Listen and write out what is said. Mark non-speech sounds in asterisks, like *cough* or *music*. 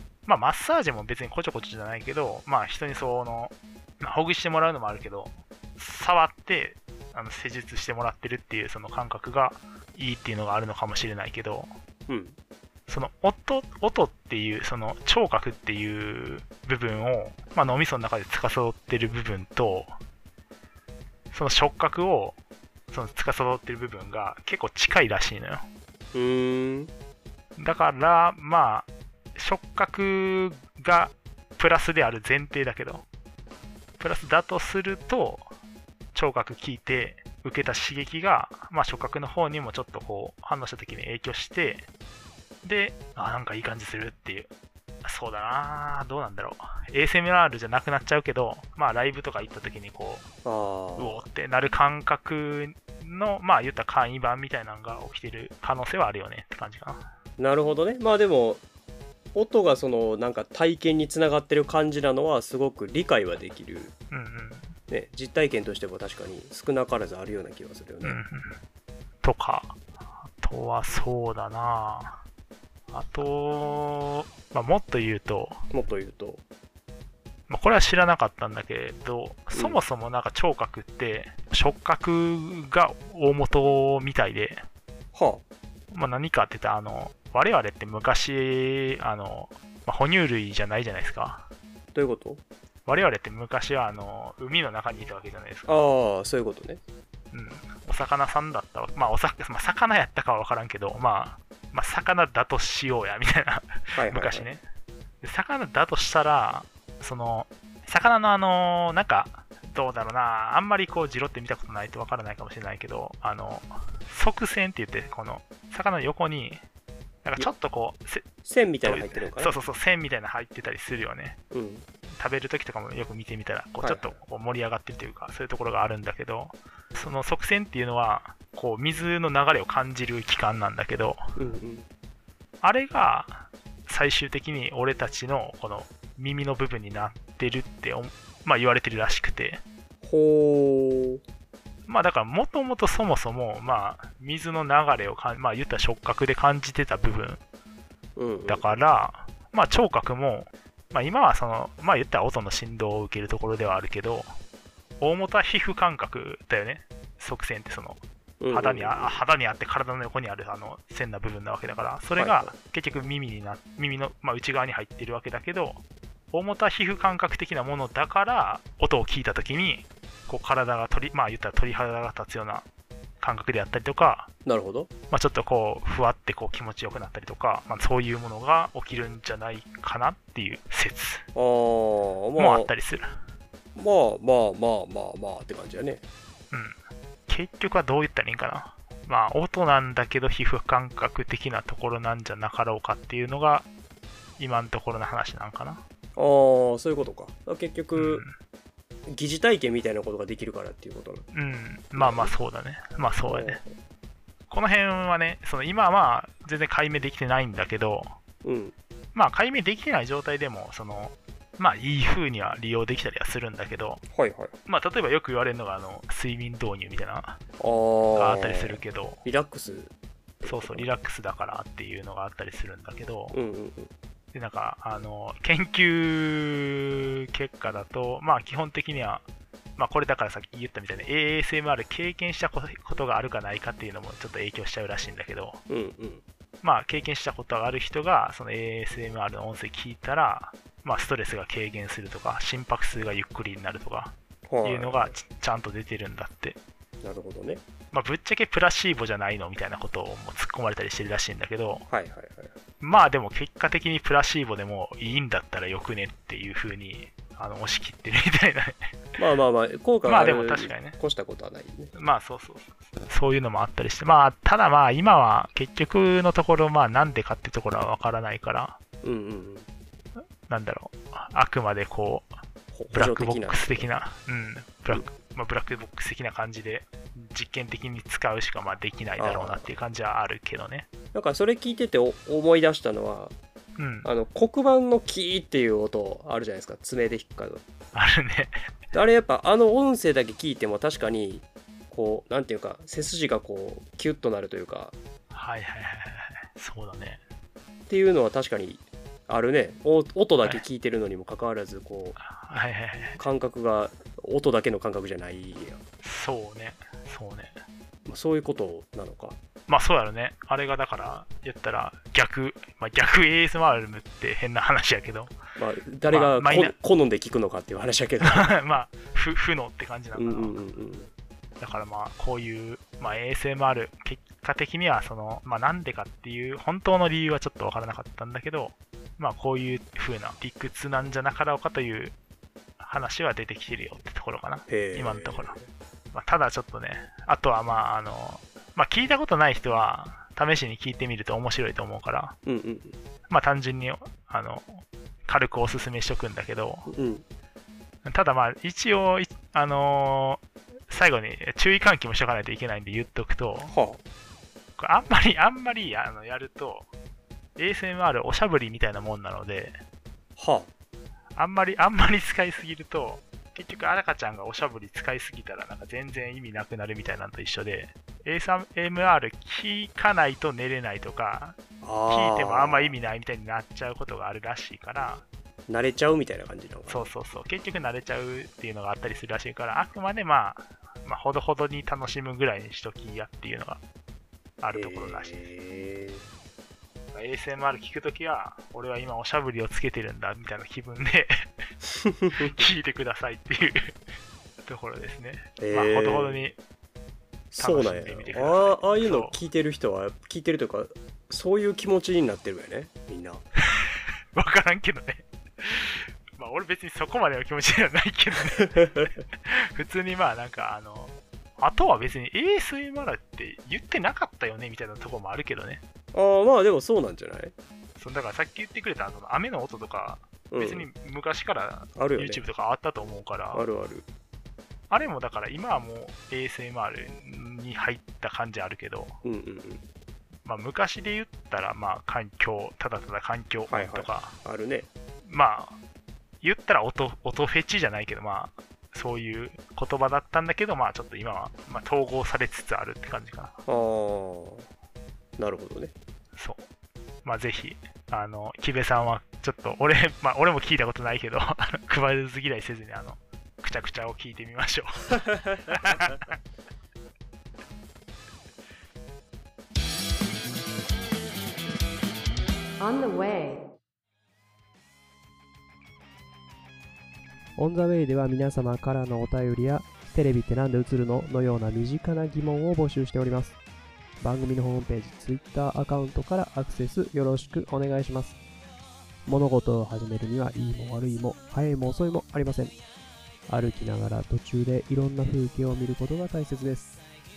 まあ、マッサージも別にこちょこちょじゃないけど、まあ、人にその、まあほぐしてもらうのもあるけど、触って、あの、施術してもらってるっていう、その感覚がいいっていうのがあるのかもしれないけど、ううんその音、音っていう、その聴覚っていう部分を、まあ、脳みその中で司ってる部分と、その触覚を、その司ってる部分が結構近いらしいのよ。うーんだから、まあ、触覚がプラスである前提だけど、プラスだとすると、聴覚聞いて受けた刺激が、まあ、触覚の方にもちょっとこう反応した時に影響して、で、あ、なんかいい感じするっていう。そうだなどうなんだろう。ASMR じゃなくなっちゃうけど、まあライブとか行った時にこあう、うーおーってなる感覚の、まあ言ったら簡易版みたいなのが起きてる可能性はあるよねって感じかな。なるほどねまあでも音がそのなんか体験につながってる感じなのはすごく理解はできる、うんうん。ね、実体験としても確かに少なからずあるような気がするよね、とか、あとはそうだなあと、まあ、もっと言うと、もっと言うとまあ、これは知らなかったんだけど、そもそもなんか聴覚って触覚が大元みたいで、はまあ、何かって言ったら、あの、我々って昔、あの、まあ、哺乳類じゃないじゃないですか。あどういうこと我々って昔はあの海の中にいたわけじゃないですか。ああそういうことねうん、お魚さんだったわまあおさ、まあ、魚やったかは分からんけど、まあ、まあ魚だとしようやみたいなはいはい、はい、昔ねで魚だとしたらその魚のあのなんかどうだろうなあんまりこうじろって見たことないと分からないかもしれないけどあの側線って言ってこの魚の横になんかちょっとこうせ線みたいなの入ってるのかなそうそうそう線みたいなの入ってたりするよねうん食べる時とかもよく見てみたらこうはいちょはっいとこう盛り上がってるというかそういうところがあるんだけどその側線っていうのはこう水の流れを感じる器官なんだけどうんうんあれが最終的に俺たちのこの耳の部分になってるってお、まあ、言われてるらしくてほうまあだからもともとそもそもまあ水の流れをかんまあ言ったら触覚で感じてた部分うんうんだからまあ聴覚もまあ今はそのまあ言ったら音の振動を受けるところではあるけど大元は皮膚感覚だよね側線ってそのうんうん肌にあ肌にあって体の横にあるあの線な部分なわけだからそれはいが結局耳にな耳の、まあ、内側に入ってるわけだけど大元は皮膚感覚的なものだから音を聞いた時にこう体が鳥まあ言ったら鳥肌が立つような感覚であったりとか、なるほどまあ、ちょっとこうふわってこう気持ちよくなったりとか、まあ、そういうものが起きるんじゃないかなっていう説あーまもああったりする、まあまあまあまあまあって感じやね結局はどう言ったらいいんかなまあ音なんだけど皮膚感覚的なところなんじゃなかろうかっていうのが今のところの話なんかなああそういうことかだからう結ん局、疑似体験みたいなことができるからっていうことなうのん、まあまあそうだねまあそうやねこの辺はねその今はまあ全然解明できてないんだけどうんまあ解明できてない状態でもそのまあいい風には利用できたりはするんだけどはいはいまあ例えばよく言われるのがあの睡眠導入みたいなあのがああったりするけどリラックスそうそうリラックスだからっていうのがあったりするんだけど、うんうんうんでなんかあの研究結果だと、まあ、基本的には、まあ、これだからさっき言ったみたいに ASMR 経験したことことがあるかないかっていうのもちょっと影響しちゃうらしいんだけど、うんうんまあ、経験したことがある人がその ASMR の音声聞いたら、まあ、ストレスが軽減するとか心拍数がゆっくりになるとかはいいうのがちちゃんと出てるんだって、なるほどねまあ、ぶっちゃけプラシーボじゃないのみたいなことをもう突っ込まれたりしてるらしいんだけど、はいはいはいまあでも結果的にプラシーボでもいいんだったらよくねっていう風にあの押し切ってるみたいなまあまあまあ効果まがああでるも確かにね越したことはないね *laughs* まあそうそうそうそういうのもあったりしてまあただまあ今は結局のところまあなんでかってところはわからないからうんうんうんなんだろうあくまでこうほブラック補ボ助ックス的なうんブラック、まあ、ブラックボックス的な感じで実験的に使うしかまあできないだろうなっていう感じはあるけどねなんかそれ聞いててお思い出したのはうんあの黒板のキーっていう音あるじゃないですか爪で引っかくあるねあれやっぱあの音声だけ聞いても確かにこうなんていうか背筋がこうキュッとなるというかはいはいはいはいそうだねっていうのは確かにあるねお音だけ聞いてるのにもかかわらずこうはいはいはい感覚が音だけの感覚じゃないやんそうねそうねまあそういうことなのかまあそうやろね。あれがだから、言ったら逆、まあ、逆 ASMR って変な話やけど、 *laughs* まあ誰がこ、まあマイナ好んで聞くのかっていう話だけ *laughs* どまあ、不不能って感じなうんのうかな。んうんうんだからまあ、こういう、まあ、ASMR、結果的にはその、まあなんでかっていう、本当の理由はちょっとわからなかったんだけど、まあこういう風な理屈なんじゃなかろうかという話は出てきてるよってところかな。へー今のところ。まあ、ただちょっとね、あとはまあ、あの、まあ聞いたことない人は、試しに聞いてみると面白いと思うから、うんうんまあ単純にあの軽くおすすめしとくんだけど、うんただまあ一応、いあのー最後に注意喚起もしとかないといけないんで言っとくと、はこれあんまり、あんまりあのやると、ASMR おしゃぶりみたいなもんなので、あはあんまり、あんまり使いすぎると、結局、赤ちゃんがおしゃぶり使いすぎたら、なんか全然意味なくなるみたいなのと一緒で、ASMR 聞かないと寝れないとか、あ聞いてもあんま意味味ないみたいになっちゃうことがあるらしいから、慣れちゃうみたいな感じなのかなそうそうそう、結局慣れちゃうっていうのがあったりするらしいから、あくまでまあ、まあ、ほどほどに楽しむぐらいにしときやっていうのがあるところらしい。へー ASMR 聞くときは、俺は今おしゃぶりをつけてるんだみたいな気分 *laughs* で聞いてくださいっていう *laughs* ところですね。まあ、へーほどほどに、そうなんや楽しんでみてくだあさいあああいうそのう聞いてる人は聞いてるというかそういう気持ちになってるよねみんなわからんけどね。まあ、俺別にそこまでの気持ちではないけどね。 *laughs* 普通にまあなんかあのあとは別に ASMR って言ってなかったよねみたいなとこもあるけどねああまあでもそうなんじゃない、そのだからさっき言ってくれたあの雨の音とかうん、別に昔からあるよね YouTube とかあったと思うから、あるあるあれもだから今はもう ASMR に入った感じあるけどうんうんうんまあ、昔で言ったら、まあ、環境、ただただ環境音とか、はいはいあるね。まあ、言ったら音音フェチじゃないけど、まあ、そういう言葉だったんだけど、まあ、ちょっと今は、まあ、統合されつつあるって感じかな。あーなるほどね。そう。まあ、ぜひ、あの、木部さんは、ちょっと、俺、まあ、俺も聞いたことないけど、 *laughs* あの配らず嫌いせずに、あの、くちゃくちゃを聞いてみましょう。 On the way. オンザウェイでは皆様からのお便りやテレビってなんで映るののような身近な疑問を募集しております。番組のホームページ、Twitter アカウントからアクセスよろしくお願いします。物事を始めるにはいいも悪いも早いも遅いもありません。歩きながら途中でいろんな風景を見ることが大切です。